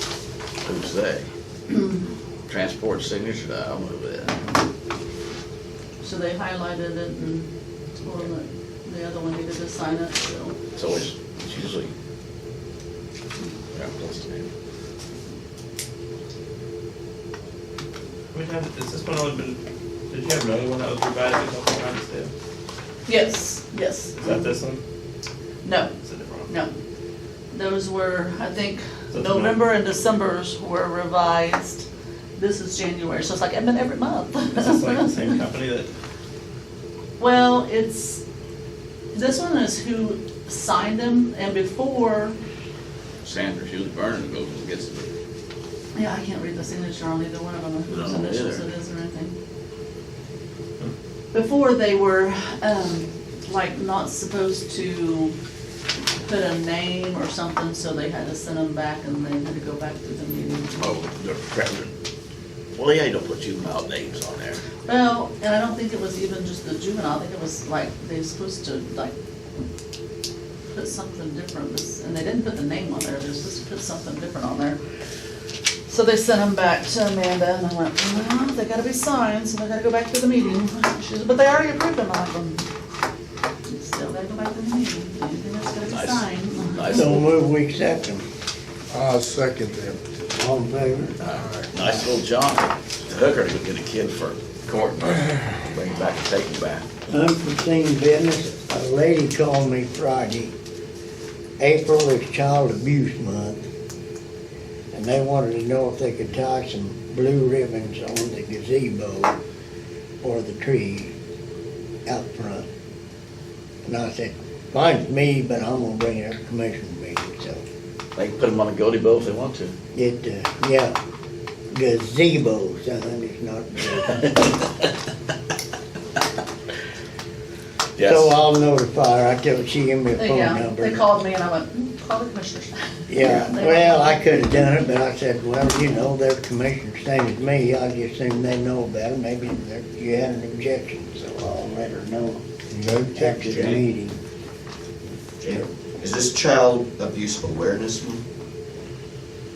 who's they? Transport signature, I'll move that. So they highlighted it and told them that the other one needed to sign it, so. It's always, it's usually. Yeah, that's the name. We have, is this one always been, did you have another one that was revised a couple times too? Yes, yes. Is that this one? No, It's a different one. no. Those were, I think, So it's not- November and December's were revised. This is January, so it's like, I've been every month. Is this like the same company that, Well, it's, this one is who signed them, and before, Sanders usually burns, goes and gets it. yeah, I can't read the signature on either one of them, whose No, me initials either. it is or anything. Before, they were, um, like, not supposed to put a name or something, so they had to send them back, and they had to go back to the meeting. Oh, they're prepping. Well, they ain't gonna put juvenile names on there. Well, and I don't think it was even just the juvenile, I think it was like, they were supposed to like put something different, this- and they didn't put the name on there, they were supposed to put something different on there. So they sent them back to Amanda, and I went, well, they gotta be signed, so they gotta go back to the meeting. She said, but they already approved them, I went, still gotta go back to the meeting, anything that's gotta be Nice. signed. Nice, So move, we accept them. I'll second them. All in favor? nice little job. The hooker to get a kid for court, bring it back and take it back. Unforeseen business, a lady called me Friday. April is Child Abuse Month. And they wanted to know if they could tie some blue ribbons on the gazebo or the tree out front. And I said, find me, but I'm gonna bring it up to commission meeting, so. They can put them on a goatee bow if they want to. It, uh, yeah, gazebo, something, it's not. So Yes, I'll notify her, I tell, she gave me a phone Yeah, number. they called me, and I went, "Mm, call the commissioners. Yeah, They- well, I could've done it, but I said, well, you know, they're commissioners, same as me, I just assume they know about it, maybe they're- you had an objection, so I'll let her know No check after the meeting. Is this child abuse awareness month?